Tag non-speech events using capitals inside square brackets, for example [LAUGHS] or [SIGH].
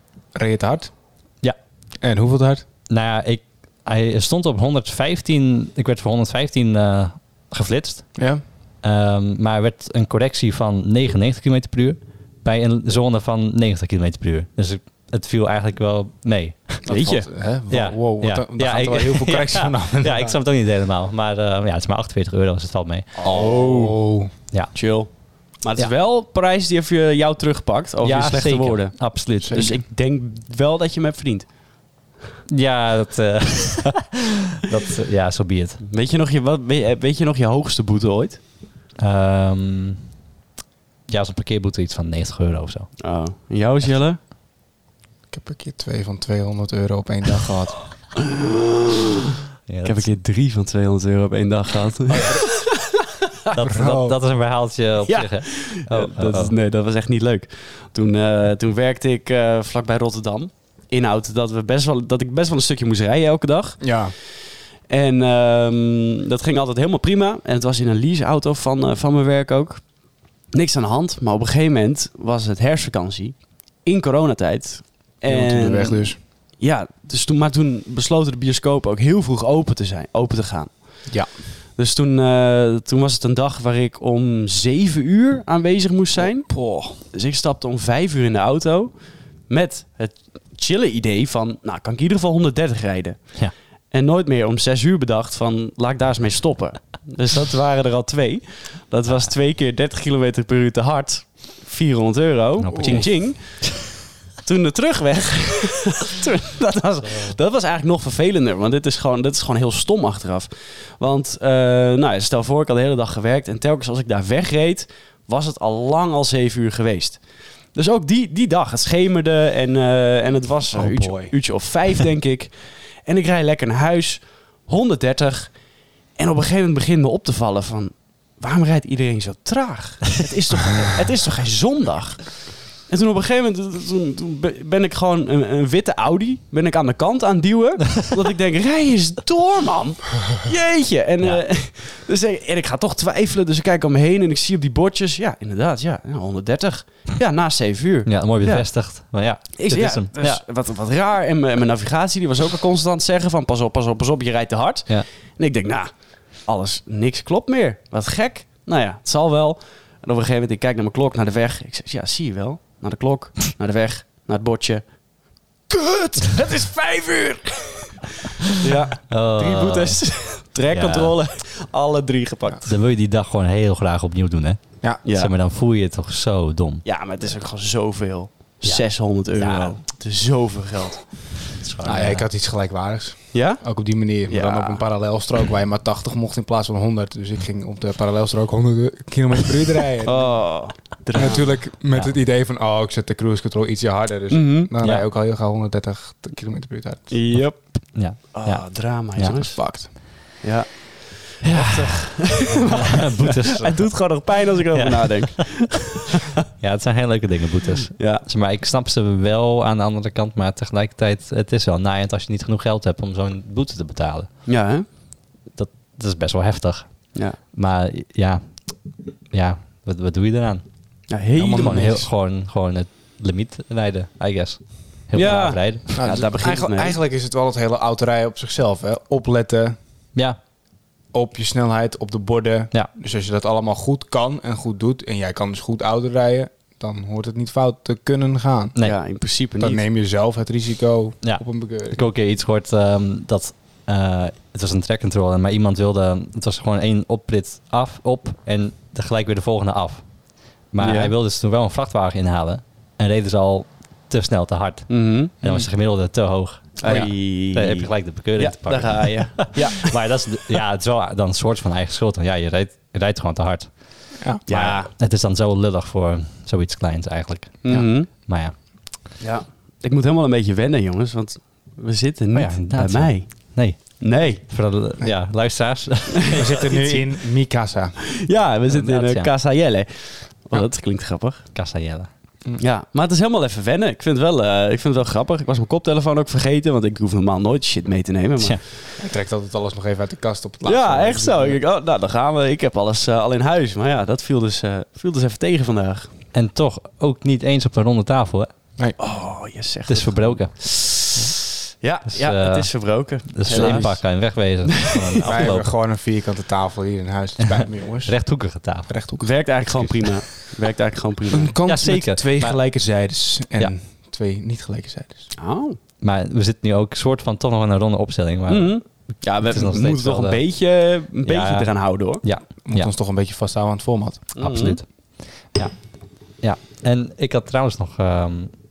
reed het hard? Ja. En hoeveel het hard? Nou ja, ik, hij stond op 115. Ik werd voor 115 eh, geflitst. Ja. Ehm, maar er werd een correctie van 99 km per uur. Bij een zone van 90 km per uur. Dus ik- het viel eigenlijk wel mee. Dat Weet je. valt, hè? Wow, Ja. wow, Ja. wat- daar Ja, gaat ik- er wel [LAUGHS] heel veel Ja. correcties vanaf. Ja, ik snap het ook niet helemaal. Maar eh, ja, het is maar 48 euro, dus het valt mee. Oh. Chill. Maar het is Ja. wel Parijs die heeft je- jou terugpakt over ja, je slechte zeker. woorden. Absoluut. Zeker. Dus ik denk wel dat je hem hebt verdiend. Ja, dat, eh, [LAUGHS] dat eh, ja, zo so be it. Weet je nog je, wat, weet, weet je, nog je hoogste boete ooit? Ehm, ja, als een parkeerboete iets van 90 euro of zo. Oh. En jou, Jelle? Ik heb een keer twee van 200 euro op één dag gehad. Ik Ja, dat, heb een keer drie van 200 euro op één dag gehad. [LAUGHS] dat, dat, dat is een verhaaltje op Ja. zich. hè? Ja, Oh, oh, Eh, dat is, oh. nee, dat was echt niet leuk. Toen, eh, toen werkte ik eh, vlakbij Rotterdam. Inhoud dat, we best wel, dat ik best wel een stukje moest rijden elke dag. Ja. En ehm, dat ging altijd helemaal prima. En het was in een leaseauto van, eh, van mijn werk ook. Niks aan de hand. Maar op een gegeven moment was het herfstvakantie. In coronatijd. En... weg dus. Ja, dus toen, maar toen besloten de bioscopen ook heel vroeg open te, zijn, open te gaan. Ja. Dus toen, eh, toen was het een dag waar ik om 7 uur aanwezig moest zijn. Dus ik stapte om 5 uur in de auto met het chille idee van, nou kan ik in ieder geval 130 rijden. Ja. En nooit meer om 6 uur bedacht van, laat ik daar eens mee stoppen. dus dat waren er al twee. Dat was twee keer 30 km per uur te hard. 400 euro. Hoppakee. Ching ching. Toen de terugweg. [LAUGHS] toen, dat, was, dat was eigenlijk nog vervelender. Want dit is gewoon, dit is gewoon heel stom achteraf. Want eh, nou, stel voor, ik had de hele dag gewerkt. En telkens als ik daar wegreed, was het al lang al zeven uur geweest. Dus ook die, die dag, het schemerde en, eh, en het was een Oh uurtje, boy. uurtje of vijf, denk ik. En ik rijd lekker naar huis, 130. En op een gegeven moment begint me op te vallen van... waarom rijdt iedereen zo traag? het, is toch, het is toch geen zondag? En toen op een gegeven moment toen, toen be- ben ik gewoon een, een witte Audi ben ik aan de kant aan het duwen. omdat ik denk, rij eens door man. Jeetje. En, Ja. eh, [LAUGHS] dus ik, en ik ga toch twijfelen. Dus ik kijk om me heen en ik zie op die bordjes. Ja, inderdaad. Ja, ja, 130. Ja, na 7 uur. Ja, mooi Ja. bevestigd. Maar ja, Ik dit zei, is ja, dus hem. dat is Wat, wat raar. En mijn, mijn navigatie die was ook al constant zeggen van pas op, pas op, pas op, je rijdt te hard. Ja. En ik denk, nou, alles, niks klopt meer. Wat gek. Nou ja, het zal wel. En op een gegeven moment, ik kijk naar mijn klok, naar de weg. Ik zeg, ja, zie je wel. Naar de klok, naar de weg, naar het bordje. Kut, het is vijf uur. ja, Ja. drie Oh. boetes, trekcontrole, alle drie gepakt. Dan wil je die dag gewoon heel graag opnieuw doen, hè? Ja. Ja. Zeg maar, dan voel je je toch zo dom. Ja, maar het is ook gewoon zoveel. Ja. 600 euro. Ja. Het is zoveel geld. Nou ja, ik had iets gelijkwaardigs. Ja? Ook op die manier. Maar Ah, Ja. dan op een parallelstrook waar je maar 80 mocht in plaats van 100. Dus ik ging op de parallelstrook 100 km per uur rijden. [LAUGHS] Oh, En Natuurlijk met Ja. het idee van, oh, ik zet de cruise control ietsje harder. Dus Mhm. dan Ja. rij je ook al heel gauw 130 km per uur uit. Yep. Ja. Ah, Ja. drama, Ja. jongens. Fucked. Ja. [LAUGHS] boetes. Het doet gewoon nog pijn als ik erover Ja. [LAUGHS] nadenk. Ja, het zijn heel leuke dingen, boetes. Ja. Zeg Maar ik snap ze wel aan de andere kant, maar tegelijkertijd, het is wel naaiend als je niet genoeg geld hebt om zo'n boete te betalen. Ja, hè? Dat is best wel heftig. Ja. Maar ja, ja wat, wat doe je eraan? ja helemaal Gewoon, niet. heel, gewoon, gewoon het limiet rijden, I guess. Heel Ja. braaf rijden. Nou, Ja, dus daar begint het eigenlijk, mee. eigenlijk is het wel het hele autorijden op zichzelf. Hè? Opletten Ja, op je snelheid, op de borden. Ja. Dus als je dat allemaal goed kan en goed doet... en jij kan dus goed autorijden... dan hoort het niet fout te kunnen gaan. nee. Ja, in principe Dan niet. neem je zelf het risico Ja. op een bekeuring. Ik heb ook een keer iets gehoord ehm, dat eh, het was een track control, maar iemand wilde, het was gewoon één oprit af, op en tegelijk weer de volgende af. Maar Ja. hij wilde dus toen wel een vrachtwagen inhalen en reed dus al te snel, te hard. En Mhm. dan was de gemiddelde te hoog. Ai. Oh Ja. Dan heb je gelijk de bekeuring Ja, te daar pakken. ga [LAUGHS] je. ja. Maar dat is, de- ja, het is wel dan een soort van eigen schuld. Want ja, je rijdt, je rijdt gewoon te hard. Ja. Ja. Maar het is dan zo lullig voor zoiets kleins eigenlijk. ja. Mhm. Maar ja, Ja. Ik moet helemaal een beetje wennen, jongens, want we zitten Oh niet ja, bij inderdaad, mij. nee. Nee. Voor de, ja, luisteraars. [LAUGHS] We zitten nu in Mikasa. Ja, we zitten in Inderdaad, uh, ja. Casa Jelle. Oh, Ja. dat klinkt grappig. Casayella. Hm. Ja, maar het is helemaal even wennen. Ik vind het wel, eh, ik vind het wel grappig. Ik was mijn koptelefoon ook vergeten, want ik hoef normaal nooit shit mee te nemen. Maar... Tja. Hij trekt altijd alles nog even uit de kast op het laatste Ja, moment. echt zo. Ik denk, oh, nou, dan gaan we. Ik heb alles eh, al in huis. Maar ja, dat viel dus, eh, viel dus even tegen vandaag. En toch ook niet eens op een ronde tafel. Hè? Oh, je zegt Het is [LAUGHS] verbroken. Ja, Dus, ja eh, het is eh, verbroken. Dus Helaas. slim pakken en [LAUGHS] wegwezen. Gewoon een Wij hebben afgelopen. gewoon een vierkante tafel hier in huis. Het spijt me, jongens. Rechthoekige tafel. Rechthoek. Werkt eigenlijk gewoon prima. Werkt eigenlijk gewoon prima. Een kant Ja, zeker. met twee Maar- gelijke zijdes en Ja. twee niet gelijke zijdes. Oh. Maar we zitten nu ook soort van toch nog in een ronde opstelling. Maar Mhm. Ja, Het we is nog moeten steeds toch wel een de- beetje, een Ja. beetje eraan houden hoor. ja, We moeten Ja. Oh, ons toch een beetje vasthouden aan het format. Mhm. absoluut. Ja. ja, en ik had trouwens nog, ehm,